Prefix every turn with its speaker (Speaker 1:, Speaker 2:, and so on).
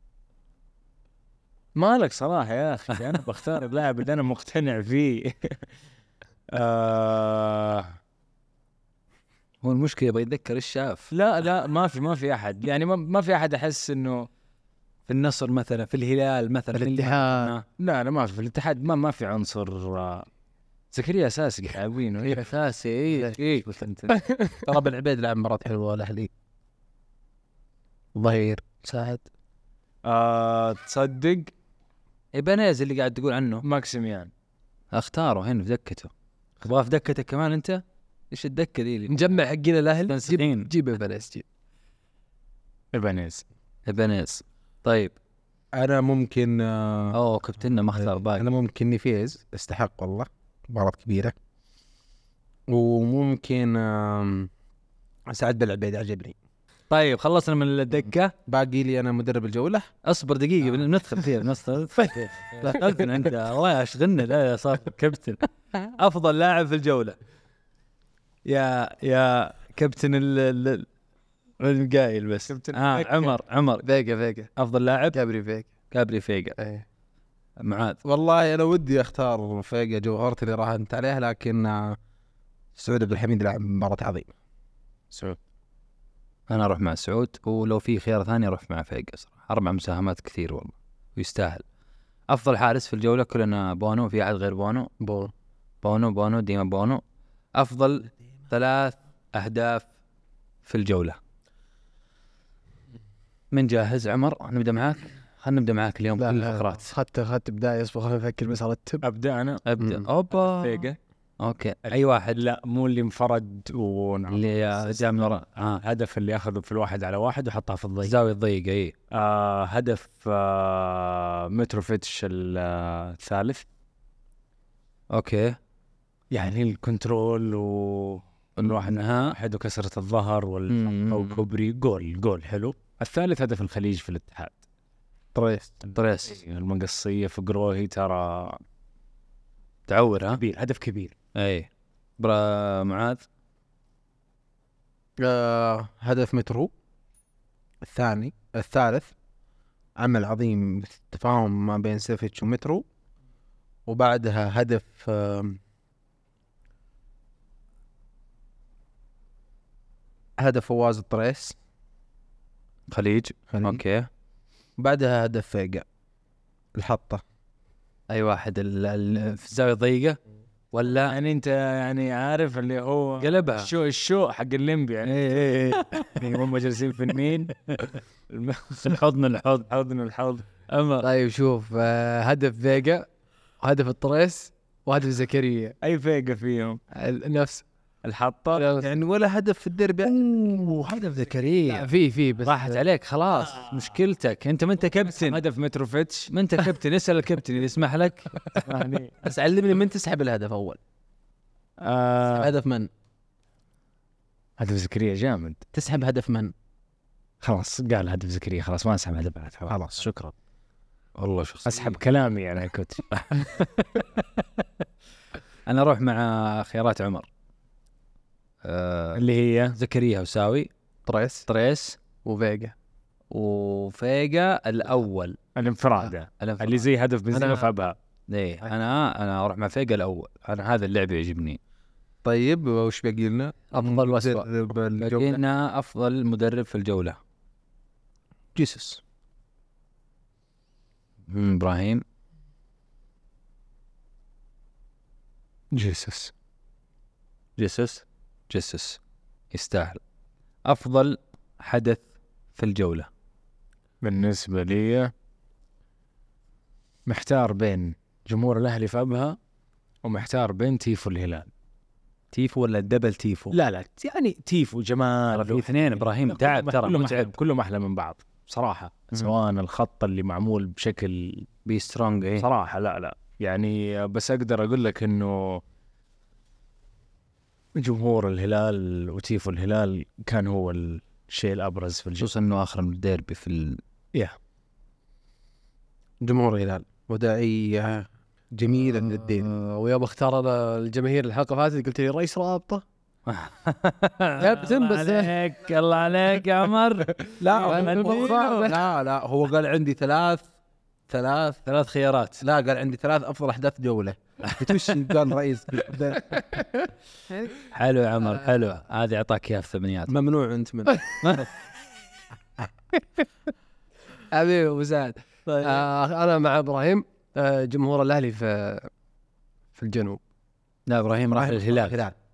Speaker 1: مالك صراحه يا اخي انا بختار اللاعب اللي انا مقتنع فيه آه
Speaker 2: هو المشكلة يبغى يتذكر ايش شاف
Speaker 1: لا لا ما في ما في احد يعني ما, ما في احد احس انه
Speaker 2: في النصر مثلا في الهلال مثلا في
Speaker 3: الاتحاد
Speaker 2: الهلال.
Speaker 1: لا لا ما في في الاتحاد ما ما في عنصر آه، زكريا اساسي
Speaker 2: إيه.
Speaker 1: لاعبينه
Speaker 2: اساسي اي اي
Speaker 4: ترى بن عبيد لعب مرات حلوه الاهلي ظهير ساعد
Speaker 1: آه تصدق
Speaker 2: ايبانيز اللي قاعد تقول عنه
Speaker 1: ماكسيميان
Speaker 2: اختاره هنا في دكته تبغاه في دكتك كمان انت؟ ايش الدكة ذي اللي
Speaker 3: نجمع حقين الاهلي جيب
Speaker 2: تنسخين
Speaker 3: جيب ايفانيس جيب
Speaker 1: ايبانيز
Speaker 2: ايبانيز طيب
Speaker 4: انا ممكن آه،
Speaker 2: اوه كابتننا ما اختار باقي
Speaker 4: انا ممكن نفيز استحق والله مباراه كبيره وممكن آه، آم، سعد بن عبيد عجبني
Speaker 2: طيب خلصنا من الدكة
Speaker 4: باقي لي انا مدرب الجوله
Speaker 2: اصبر دقيقة بندخل فيها بندخل فيها. لا تأذن انت الله يشغلنا لا يا صار كابتن افضل لاعب في الجولة يا يا كابتن ال- ال ال- قايل بس
Speaker 1: كابتن
Speaker 2: آه عمر عمر
Speaker 3: فيجا فيجا
Speaker 2: افضل لاعب
Speaker 3: جابري فيجا
Speaker 2: كابري فيجا
Speaker 3: ايه
Speaker 2: معاذ
Speaker 4: والله انا ودي اختار فيجا جوهرتي اللي راهنت عليها لكن آه، سعود عبد الحميد لعب مباراه عظيمه
Speaker 1: سعود
Speaker 2: انا اروح مع سعود ولو في خيار ثاني اروح مع فيجا صراحه اربع مساهمات كثير والله ويستاهل افضل حارس في الجوله كلنا بونو في احد غير بونو
Speaker 3: بون
Speaker 2: بونو بونو ديما بونو افضل ثلاث اهداف في الجوله من جاهز عمر نبدا معاك خلينا نبدا معاك اليوم كل الفقرات
Speaker 3: اخذت اخذت بدايه اصبر خليني افكر بس ارتب
Speaker 1: ابدا انا
Speaker 2: ابدا
Speaker 3: مم.
Speaker 2: اوبا
Speaker 1: فيجا
Speaker 2: اوكي
Speaker 1: آه.
Speaker 2: اي آه. واحد
Speaker 1: لا مو اللي انفرد ونعم
Speaker 2: اللي جاء من وراء آه.
Speaker 1: هدف اللي اخذه في الواحد على واحد وحطها في الضيق
Speaker 2: الزاويه الضيقه اي
Speaker 1: آه هدف آه متروفيتش ال- آه، الثالث
Speaker 2: اوكي
Speaker 1: يعني الكنترول و الواحد
Speaker 2: انها
Speaker 1: واحد وكسرة الظهر وال او
Speaker 2: أو
Speaker 1: كوبري جول جول حلو الثالث هدف الخليج في الاتحاد
Speaker 3: طريس
Speaker 2: بريس
Speaker 1: المقصية في قروهي ترى
Speaker 2: تعور ها
Speaker 1: كبير هدف كبير
Speaker 2: اي برا معاذ
Speaker 4: آه، هدف مترو الثاني الثالث عمل عظيم تفاهم ما بين سيفيتش ومترو وبعدها هدف آه، آم، هدف فواز الطريس
Speaker 2: خليج
Speaker 4: خليل.
Speaker 2: اوكي
Speaker 4: بعدها هدف فيجا الحطة
Speaker 2: اي واحد ال- ال- في الزاويه الضيقه ولا
Speaker 1: يعني انت يعني عارف اللي هو
Speaker 2: قلبها
Speaker 1: الشو الشو حق الليمبي يعني
Speaker 2: اي اي
Speaker 1: يعني هم جالسين في النين الم-
Speaker 2: الحضن الحضن
Speaker 1: حضن الحوض
Speaker 2: امر
Speaker 3: طيب شوف آه، هدف فيجا وهدف الطريس وهدف زكريا
Speaker 1: اي فيقة فيهم
Speaker 3: ال- نفس
Speaker 1: الحطة
Speaker 3: نفس-
Speaker 4: يعني ولا هدف في الديربي
Speaker 2: وهدف ذكريا
Speaker 3: لا، في في بس
Speaker 2: راحت عليك خلاص مشكلتك انت ما انت كابتن
Speaker 1: هدف متروفيتش
Speaker 2: ما انت كابتن اسال الكابتن اذا يسمح لك
Speaker 1: يعني
Speaker 4: بس علمني من تسحب الهدف اول
Speaker 1: آه
Speaker 4: هدف من
Speaker 1: هدف زكريا جامد
Speaker 4: تسحب هدف من
Speaker 1: خلاص قال هدف زكريا خلاص ما اسحب هدف بعد خلاص
Speaker 4: خلاص شكرا
Speaker 2: والله شخص
Speaker 1: اسحب كلامي
Speaker 2: يعني
Speaker 1: انا كنت
Speaker 2: انا اروح مع خيارات عمر آه
Speaker 1: اللي هي
Speaker 2: زكريا وساوي
Speaker 3: طريس
Speaker 2: تريس
Speaker 3: وفيجا
Speaker 2: وفيجا الاول
Speaker 1: الانفرادة
Speaker 2: الانفراد.
Speaker 1: اللي زي هدف بنزيما في ابها
Speaker 2: ايه انا انا اروح مع فيجا الاول انا هذا اللعب يعجبني
Speaker 4: طيب وش باقي لنا؟
Speaker 3: افضل واسوء
Speaker 4: مدرب الجولة.
Speaker 2: لكن افضل مدرب في الجوله
Speaker 4: جيسوس
Speaker 2: مم، ابراهيم
Speaker 1: جيسوس
Speaker 2: جسس جسس يستاهل افضل حدث في الجوله
Speaker 1: بالنسبة لي محتار بين جمهور الاهلي في ابها ومحتار بين تيفو الهلال
Speaker 2: تيفو ولا دبل تيفو
Speaker 1: لا لا يعني تيفو
Speaker 2: ترى في
Speaker 1: جمال
Speaker 2: اثنين ابراهيم تعب ترى
Speaker 1: كلهم احلى
Speaker 2: متعب
Speaker 1: كلهم احلى من بعض بصراحة سواء الخط اللي معمول بشكل
Speaker 2: بي سترونج ايه
Speaker 1: صراحة لا لا يعني بس أقدر أقول لك إنه جمهور الهلال وتيفو الهلال كان هو الشيء الأبرز في الجزء
Speaker 2: خصوصا انه اخر من الديربي في ال...
Speaker 4: جمهور الهلال وداعية جميلة للدين
Speaker 3: آه، ويوم اختار انا الجماهير الحلقه فاتت قلت لي رئيس رابطه كابتن بس
Speaker 2: الله عليك الله عليك يا عمر
Speaker 4: لا
Speaker 3: أنا
Speaker 4: هو-
Speaker 3: أديله.
Speaker 4: لا لا هو قال عندي ثلاث ثلاث
Speaker 2: ثلاث خيارات
Speaker 4: لا قال عندي ثلاث افضل احداث جوله وش قال رئيس
Speaker 2: حلو يا عمر حلو هذه اعطاك اياها في ثمانيات
Speaker 4: ممنوع انت من
Speaker 3: حبيبي ابو سعد آه انا مع ابراهيم آه جمهور الاهلي في في الجنوب
Speaker 2: لا ابراهيم راح للهلال